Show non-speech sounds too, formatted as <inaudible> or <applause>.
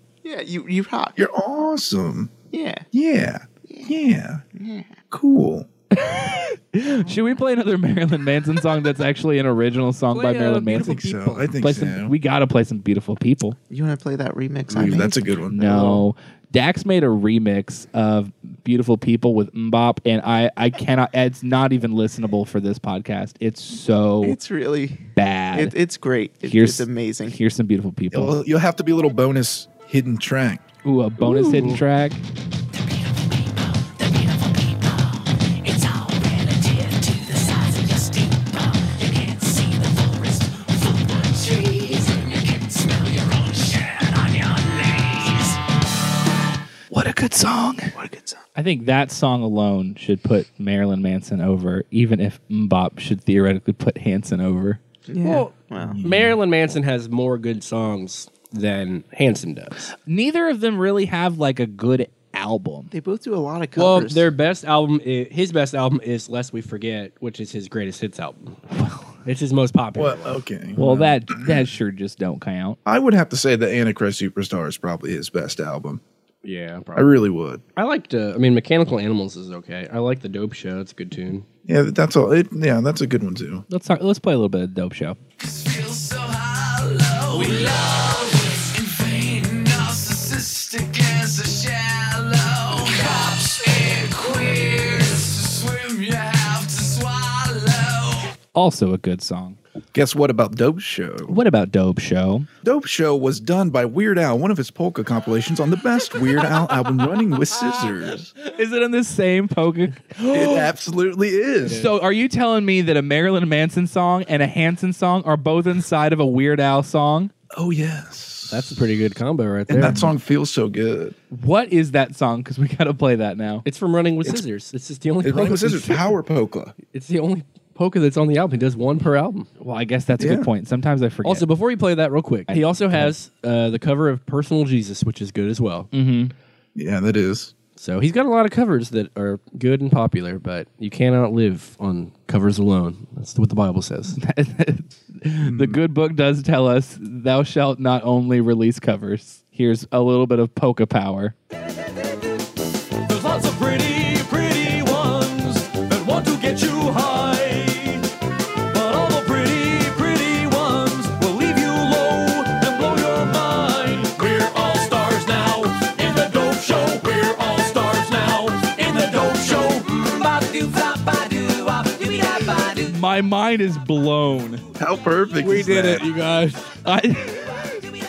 Yeah, you you rock. You're awesome. yeah. Yeah. Yeah. Yeah. Cool. Should we play another Marilyn Manson song that's actually an original song by Play, uh, Marilyn I Manson? think so. People. I think Play so. some, we gotta play some beautiful people. You want to play that remix? I Ooh, made? that's a good one. No. Dax made a remix of Beautiful People with Mbop, and I, I cannot, it's not even listenable for this podcast. It's so It's really. bad. It, it's great. It, Here's- it's amazing. Here's some beautiful people. You'll, you'll have to be a little bonus hidden track. Ooh, a bonus hidden track. The beautiful people, the beautiful people. It's all relative to the size of your steeple. You can't see the forest for the trees, and you can smell your own shit on your knees. What a good song. What a good song. I think that song alone should put Marilyn Manson over, even if Mbop should theoretically put Hanson over. Yeah. Well, wow. Marilyn Manson has more good songs than Hanson does. Neither of them really have like a good album. They both do a lot of Well, covers. their best album, i his best album is "Lest We Forget," which is his greatest hits album. it's his most popular. Well, okay. Well, that that sure just don't count. I would have to say that Antichrist Superstar is probably his best album. Yeah, I probably. really would. I liked. Uh, I mean, Mechanical Animals is okay. I like the Dope Show. It's a good tune. Yeah, that's all. It, yeah, that's a good one too. Let's talk, let's play a little bit of Dope Show. Feel so hollow. We love what's in vain. Narcissistic and so shallow. Cops and queers. To swim, you have to swallow. Also a good song. Guess what about Dope Show? What about Dope Show? Dope Show was done by Weird Al, one of his polka compilations on the best Weird Al album, Running with Scissors. Is it in the same polka? It absolutely is. so are you telling me that a Marilyn Manson song and a Hanson song are both inside of a Weird Al song? Oh yes, That's a pretty good combo right there. and that song feels so good. What is that song? Because we gotta play that now. it's from Running with Scissors. It's just the only. It's Running with polka- Scissors, power polka. It's the only polka that's on the album. He does one per album. Well, I guess that's a Yeah. good point. Sometimes I forget. <laughs> Also, before you play that real quick, he also has uh, the cover of "Personal Jesus," which is good as well. Mm-hmm. Yeah, that is. So he's got a lot of covers that are good and popular, but you cannot live on covers alone. That's what the Bible says. the good book does tell us, "Thou shalt not only release covers." Here's a little bit of polka power. There's lots of pretty, pretty ones that want to get you high. But all the pretty, pretty ones will leave you low and blow your mind. We're all stars now in the dope show. We're all stars now in the dope show. Mm, My mind is blown. How perfect! We did it. you guys. I, <laughs>